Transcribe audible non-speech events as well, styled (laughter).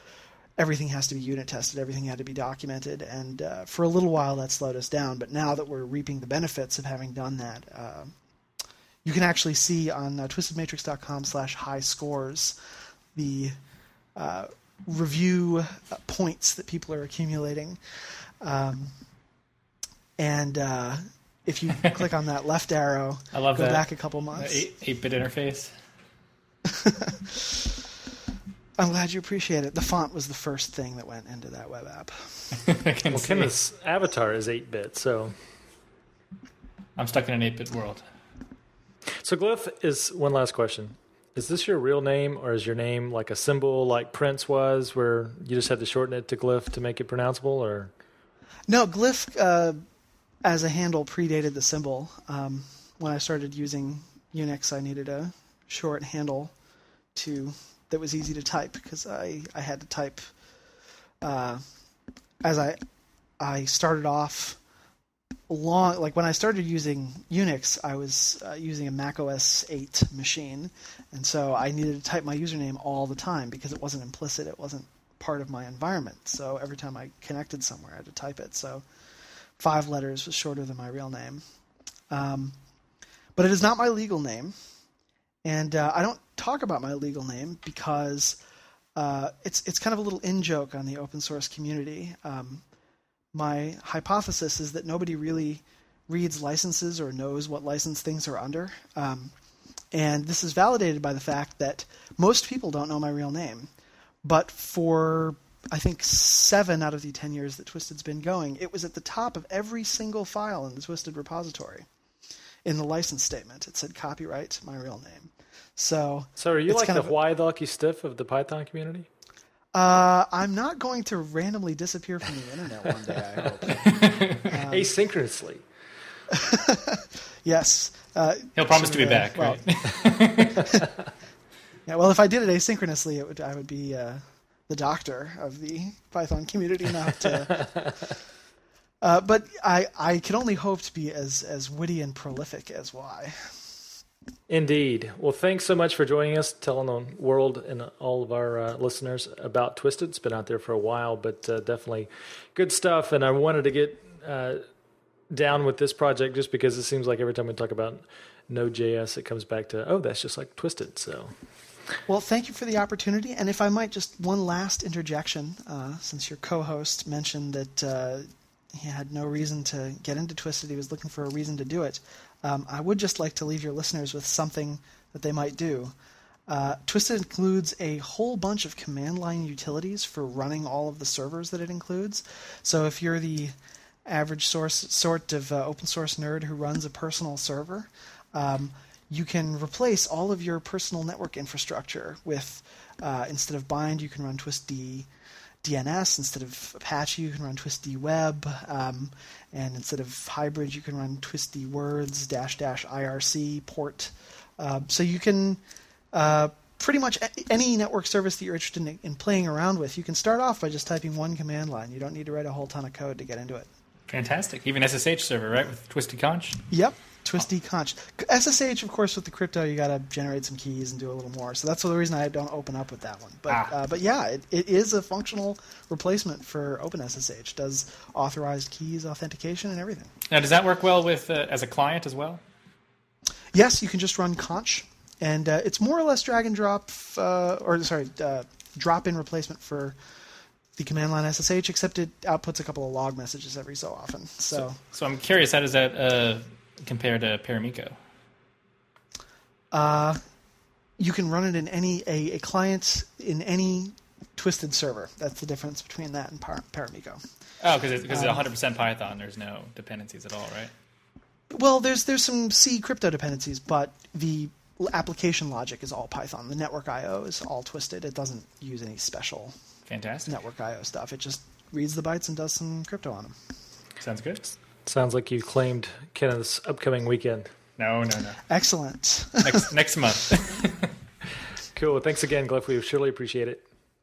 everything has to be unit tested, everything had to be documented, and uh, for a little while that slowed us down. But now that we're reaping the benefits of having done that, uh, you can actually see on uh, twistedmatrix.com/slash high scores the uh, review uh, points that people are accumulating, um, and uh, if you (laughs) click on that left arrow, I love go that. back a couple months. Eight eight bit interface. (laughs) I'm glad you appreciate it. The font was the first thing that went into that web app. (laughs) I Well, see. Kenneth's avatar is 8 bit, so. I'm stuck in an eight bit world. So, Glyph is one last question. Is this your real name, or is your name like a symbol like Prince was, where you just had to shorten it to Glyph to make it pronounceable, or? No, Glyph uh, as a handle predated the symbol. Um, when I started using Unix, I needed a short handle to that was easy to type because I, I had to type uh, as I I started off long like when I started using Unix, I was uh, using a Mac OS 8 machine, and so I needed to type my username all the time because it wasn't implicit. It wasn't part of my environment. So every time I connected somewhere, I had to type it. So five letters was shorter than my real name. Um, but it is not my legal name, and uh, I don't talk about my legal name because uh, it's it's kind of a little in joke on the open source community. Um, my hypothesis is that nobody really reads licenses or knows what license things are under. Um, and this is validated by the fact that most people don't know my real name. But for, I think, seven out of the 10 years that Twisted's been going, it was at the top of every single file in the Twisted repository. In the license statement, it said copyright my real name. So, So are you like kind the of- why the lucky stiff of the Python community? uh, I'm not going to randomly disappear from the internet one day, I hope. (laughs) Um, Asynchronously. (laughs) Yes. Uh, He'll promise to be sort back, well, right? (laughs) Yeah, well, if I did it asynchronously, it would I would be uh, the doctor of the Python community, not. Uh, uh, but I I can only hope to be as as witty and prolific as why. Indeed. Well, thanks so much for joining us, telling the world and all of our uh, listeners about Twisted. It's been out there for a while, but uh, definitely good stuff. And I wanted to get uh, down with this project just because it seems like every time we talk about Node.js, it comes back to, oh, that's just like Twisted. So Well, thank you for the opportunity, and if I might, just one last interjection, uh, since your co-host mentioned that uh, he had no reason to get into Twisted, he was looking for a reason to do it. Um, I would just like to leave your listeners with something that they might do. Uh, Twisted includes a whole bunch of command line utilities for running all of the servers that it includes. So if you're the average source sort of uh, open source nerd who runs a personal server, um, you can replace all of your personal network infrastructure with uh, instead of bind, you can run twistd DNS instead of Apache, you can run twistd web, um, and instead of hybrid, you can run twistd words dash dash IRC port. Uh, so you can uh, pretty much any network service that you're interested in, in playing around with, you can start off by just typing one command line. You don't need to write a whole ton of code to get into it. Fantastic. Even SSH server, right, with twistd Conch? Yep. Twistd conch. SSH, of course, with the crypto, you got to generate some keys and do a little more. So that's the reason I don't open up with that one. But Ah. uh, but yeah, it, it is a functional replacement for OpenSSH. Does authorized keys authentication and everything. Now, does that work well with uh, as a client as well? Yes, you can just run conch, and uh, it's more or less drag and drop, uh, or sorry, uh, drop in replacement for the command line SSH, except it outputs a couple of log messages every so often. So. So I'm curious, how does that uh, compare to Paramiko? Uh, you can run it in any a, a client in any twisted server. That's the difference between that and Par- Paramiko. Oh, because it's, because it's 100% Python. There's no dependencies at all, right? Well, there's there's some C crypto dependencies, but the application logic is all Python. The network I/O is all twisted. It doesn't use any special Fantastic. network I/O stuff. It just reads the bytes and does some crypto on them. Sounds good. Sounds like you claimed Kenneth's upcoming weekend. No, no, no. Excellent. Next next month. (laughs) Cool. Thanks again, Glyph. We surely appreciate it.